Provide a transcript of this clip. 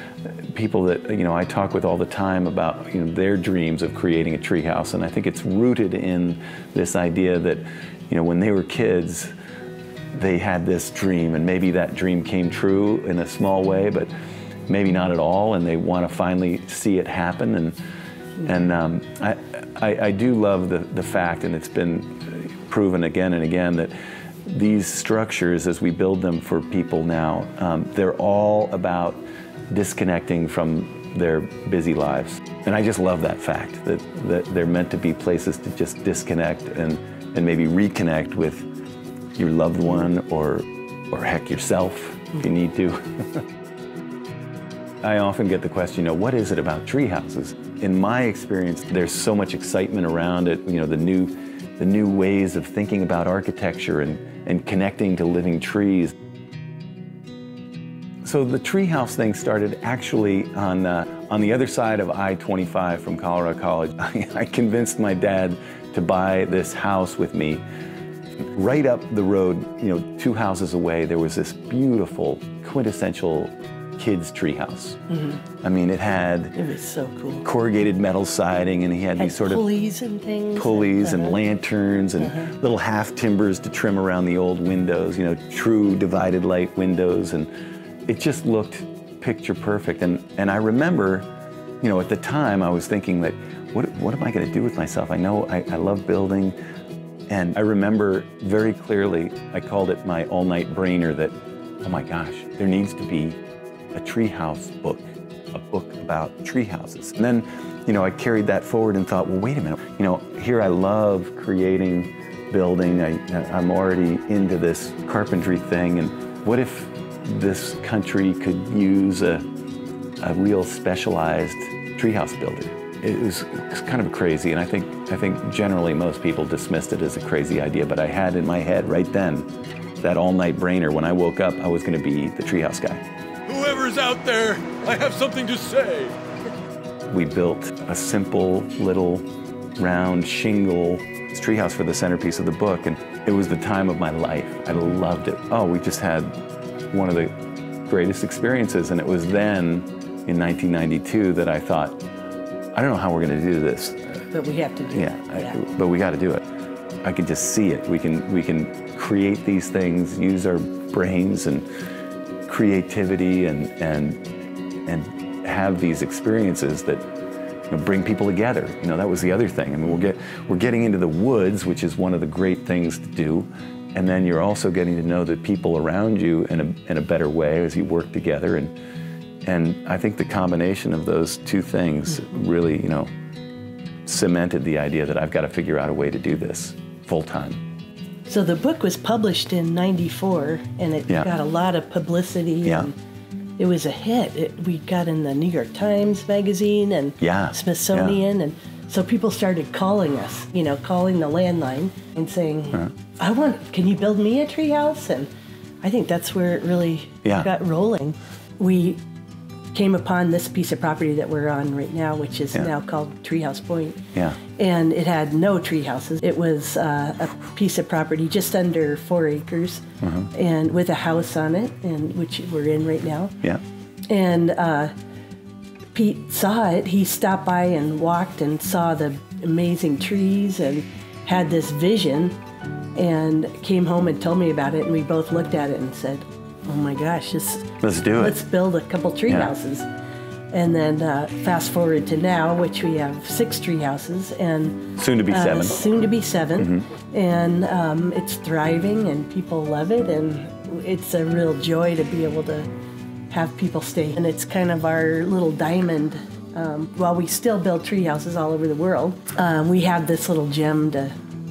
people that you know I talk with all the time about you know their dreams of creating a treehouse, and I think it's rooted in this idea that you know when they were kids, they had this dream, and maybe that dream came true in a small way, but maybe not at all, and they want to finally see it happen. And and um, I, I, I do love the the fact, and it's been proven again and again that these structures, as we build them for people now, um, they're all about disconnecting from their busy lives. And I just love that fact that, that they're meant to be places to just disconnect and, and maybe reconnect with your loved one or, or heck, yourself if you need to. I often get the question, you know, what is it about tree houses? In my experience, there's so much excitement around it, you know, the new, the new ways of thinking about architecture and, and connecting to living trees. So the treehouse thing started actually on, uh, on the other side of I-25 from Colorado College. I, I convinced my dad to buy this house with me. Right up the road, you know, two houses away, there was this beautiful, quintessential kids' treehouse. Mm-hmm. I mean, it had it was so cool. corrugated metal siding, and he had, Had these sort pulleys and things. of pulleys and uh-huh. lanterns and little half timbers to trim around the old windows. You know, true divided light windows, and it just looked picture perfect. And and I remember, you know, at the time I was thinking that, what what am I going to do with myself? I know I, I love building. And I remember very clearly, I called it my all night brainer that, oh my gosh, there needs to be a treehouse book, a book about treehouses. And then, you know, I carried that forward and thought, well, wait a minute. You know, here I love creating, building. I, I'm already into this carpentry thing. And what if this country could use a, a real specialized treehouse builder? It was kind of crazy, and I think I think generally most people dismissed it as a crazy idea. But I had in my head right then that all-night brainer. When I woke up, I was going to be the treehouse guy. Whoever's out there, I have something to say. We built a simple little round shingle treehouse for the centerpiece of the book, and it was the time of my life. I loved it. Oh, we just had one of the greatest experiences, and it was then in 1992 that I thought, I don't know how we're going to do this. But we have to do Yeah, it. I- but we got to do it. I could just see it. We can we can create these things, use our brains and creativity, and and and have these experiences that you know, bring people together. You know, that was the other thing. I mean, we're get we're getting into the woods, which is one of the great things to do, and then you're also getting to know the people around you in a in a better way as you work together. And and I think the combination of those two things really, you know, cemented the idea that I've got to figure out a way to do this full time. So the book was published in 94 and it Yeah. got a lot of publicity Yeah. and it was a hit. It, we got in the New York Times magazine and Yeah, Smithsonian and so people started calling us, you know, calling the landline and saying, "I want can you build me a treehouse?" And I think that's where it really Yeah. got rolling. We came upon this piece of property that we're on right now, which is Yeah. now called Treehouse Point Yeah. and it had no tree houses. It was uh, a piece of property just under four acres, and with a house on it, and which we're in right now. Yeah. And uh, Pete saw it. He stopped by and walked and saw the amazing trees and had this vision, and came home and told me about it. And we both looked at it and said, "Oh my gosh, this Let's do it. let's build a couple tree Yeah. houses. And then uh, fast forward to now, which we have six tree houses and Soon to be uh, seven. Soon to be 7 and um, it's thriving, and people love it, and it's a real joy to be able to have people stay. And it's kind of our little diamond. Um, while we still build tree houses all over the world, um, we have this little gem to